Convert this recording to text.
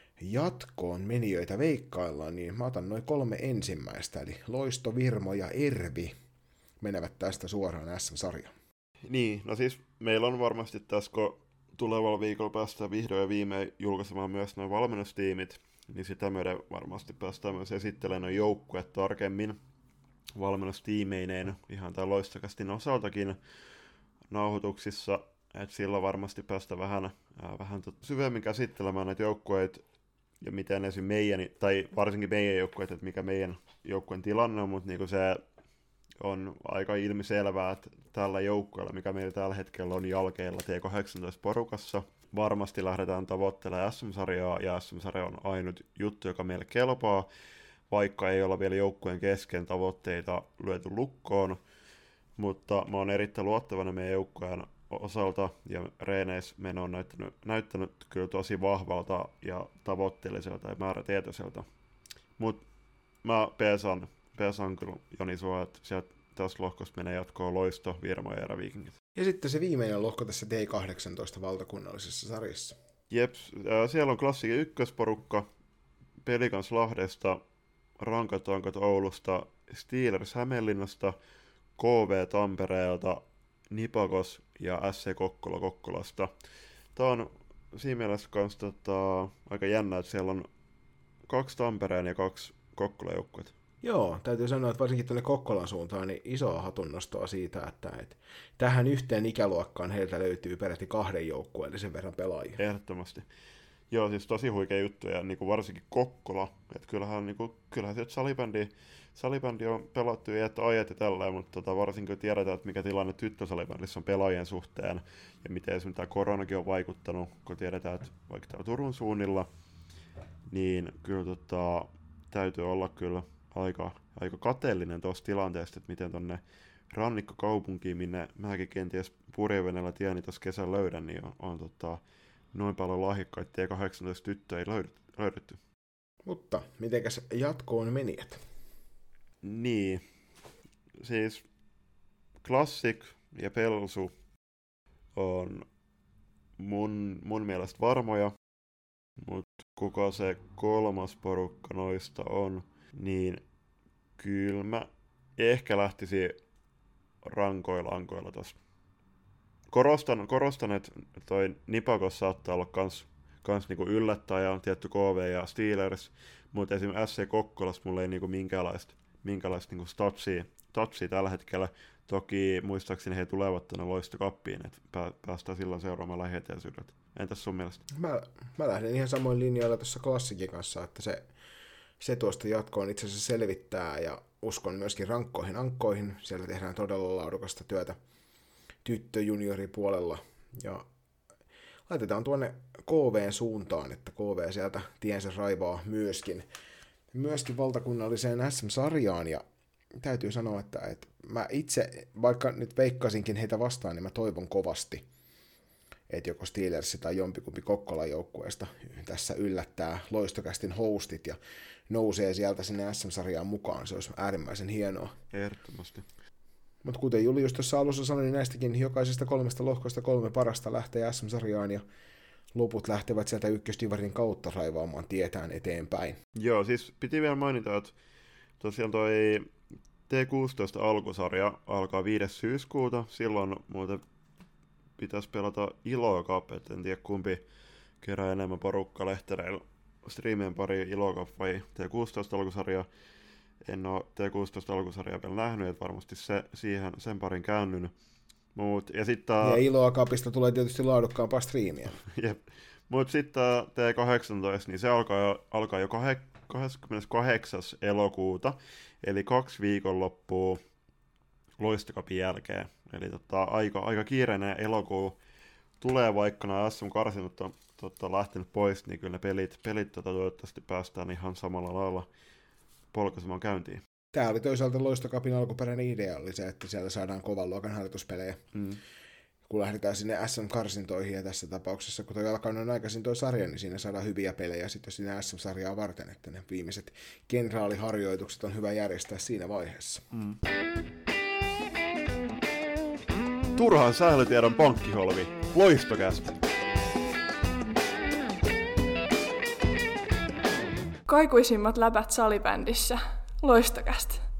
jatkoon menijöitä veikkailla, niin mä otan noin kolme ensimmäistä, eli Loisto, Virmo ja Ervi menevät tästä suoraan SM-sarjaan. Niin, no siis meillä on varmasti tässä, kun tulevalla viikolla päästään vihdoin ja viimein julkaisemaan myös nuo valmennustiimit, niin sitä myöden varmasti päästään myös esittelemään nuo joukkueet tarkemmin valmennustiimeineen ihan tämän loistokästin osaltakin nauhoituksissa, että sillä varmasti päästä vähän, äh, vähän syvemmin käsittelemään näitä joukkueita ja miten esim. meidän, tai varsinkin meidän joukkueet, että mikä meidän joukkueen tilanne on, mutta niin se on aika ilmiselvää, että tällä joukkueella, mikä meillä tällä hetkellä on jalkeilla T18-porukassa, varmasti lähdetään tavoittelemaan SM-sarjaa, ja SM-sarja on ainut juttu, joka meille kelpaa, vaikka ei olla vielä joukkueen kesken tavoitteita lyöty lukkoon, mutta mä oon erittäin luottavainen meidän joukkueen osalta, ja Reeneis meno on näyttänyt, näyttänyt kyllä tosi vahvalta ja tavoitteelliselta ja määrätietoiselta. Mutta mä peesan, peesan kyllä Joni sua, että sieltä tässä lohkosta menee jatkoon Loisto, Virmo ja Eräviikingit. Ja sitten se viimeinen lohko tässä D18 valtakunnallisessa sarjassa. Jep, siellä on klassikin ykkösporukka, Pelikans Lahdesta, Rankat Rankat Oulusta, Steelers Hämeenlinnasta, KV Tampereelta, Nipakos ja SC Kokkola Kokkolasta. Tämä on siinä mielessä kans, tota, aika jännä, että siellä on kaksi Tampereen ja kaksi Kokkola joukkuetta. Joo, täytyy sanoa, että varsinkin tuonne Kokkolan suuntaan niin isoa hatunnostoa siitä, että, että tähän yhteen ikäluokkaan heiltä löytyy peräti kahden joukkueellisen verran pelaajia. Ehdottomasti. Joo, siis tosi huikea juttu, ja niin kuin varsinkin Kokkola, että kyllähän, niin kuin, kyllähän se salibändi, salibändi on pelattu ja että ajat ja tällä, mutta tota, varsinkin kun tiedetään, että mikä tilanne tyttösalibändissä on pelaajien suhteen, ja miten esimerkiksi tämä koronakin on vaikuttanut, kun tiedetään, että vaikka täällä Turun suunnilla, niin kyllä tota, täytyy olla kyllä aika, aika kateellinen tuosta tilanteesta, että miten tonne rannikkokaupunkiin, minne mäkin kenties purjevenellä tieni tuossa kesän löydän, niin on, on tota, noin paljon lahjakkaita ja 18 tyttöä ei löydetty. Mutta mitenkäs jatkoon menijät? Niin, siis Classic ja Pelsu on mun, mun mielestä varmoja, mutta kuka se kolmas porukka noista on, niin kyllä mä ehkä lähtisi rankoilla ankoilla tosta. Korostan, korostan, että toi Nipakos saattaa olla kans, kans niinku yllättäjä, on tietty KV ja Steelers, mutta esimerkiksi SC Kokkolas mulla ei niinku minkäänlaista, minkäänlaista niinku statsia, statsia tällä hetkellä. Toki muistaakseni he tulevat tuonne loistokappiin, että päästään silloin seuraamaan lähietäisyydet. Entäs sun mielestä? Mä, mä lähden ihan samoin linjoilla tuossa klassikin kanssa, että se, se tuosta jatkoon itse asiassa selvittää ja uskon myöskin rankkoihin ankkoihin. Siellä tehdään todella laadukasta työtä tyttöjunioripuolella. Ja laitetaan tuonne KVn suuntaan, että KV sieltä tiensä raivaa myöskin, myöskin valtakunnalliseen SM-sarjaan ja täytyy sanoa, että, että mä itse, vaikka nyt veikkasinkin heitä vastaan, niin mä toivon kovasti, että joko Steelers tai jompikumpi Kokkolan joukkueesta tässä yllättää loistokästin hostit. Ja nousee sieltä sinne SM-sarjaan mukaan. Se olisi äärimmäisen hienoa. Ehdottomasti. Mutta kuten Julius tuossa alussa sanoi, niin näistäkin jokaisesta kolmesta lohkosta kolme parasta lähtee SM-sarjaan ja loput lähtevät sieltä ykköstivarin kautta raivaamaan tietään eteenpäin. Joo, siis piti vielä mainita, että tosiaan toi T16 alkusarja alkaa 5. syyskuuta. Silloin muuten pitäisi pelata Iloa Cup, en tiedä kumpi kerää enemmän porukka lehtereillä striimien pari Iloa Cup vai T16 alkusarja. En ole T16 alkusarjaa vielä nähnyt, että varmasti se, siihen, sen parin käännyt. Mut, ja sitten Ja Iloa Cupista tulee tietysti laadukkaampaa striimiä. Jep. Mutta sitten T18, niin se alkaa jo, alkaa jo kahe- 28. elokuuta, eli kaksi viikonloppua loistokapin jälkeen. Eli tota, aika, aika kiireinen elokuu tulee, vaikka nämä SM-karsinut on tota, lähtenyt pois, niin kyllä ne pelit, pelit tota, toivottavasti päästään ihan samalla lailla polkaisemaan käyntiin. Tämä oli toisaalta Loistokapin alkuperäinen idea, oli se, että siellä saadaan kovan luokan harjoituspelejä, Mm. kun lähdetään sinne SM-karsintoihin, ja tässä tapauksessa, kun toi alkaa noin aikaisin toi sarja, niin siinä saadaan hyviä pelejä sitten sinne SM-sarjaa varten, että ne viimeiset kenraaliharjoitukset on hyvä järjestää siinä vaiheessa. Mm. Turhaan sählytiedon pankkiholvi, loistokästä. Kaikuisimmat läpät salibändissä. Loistokästä.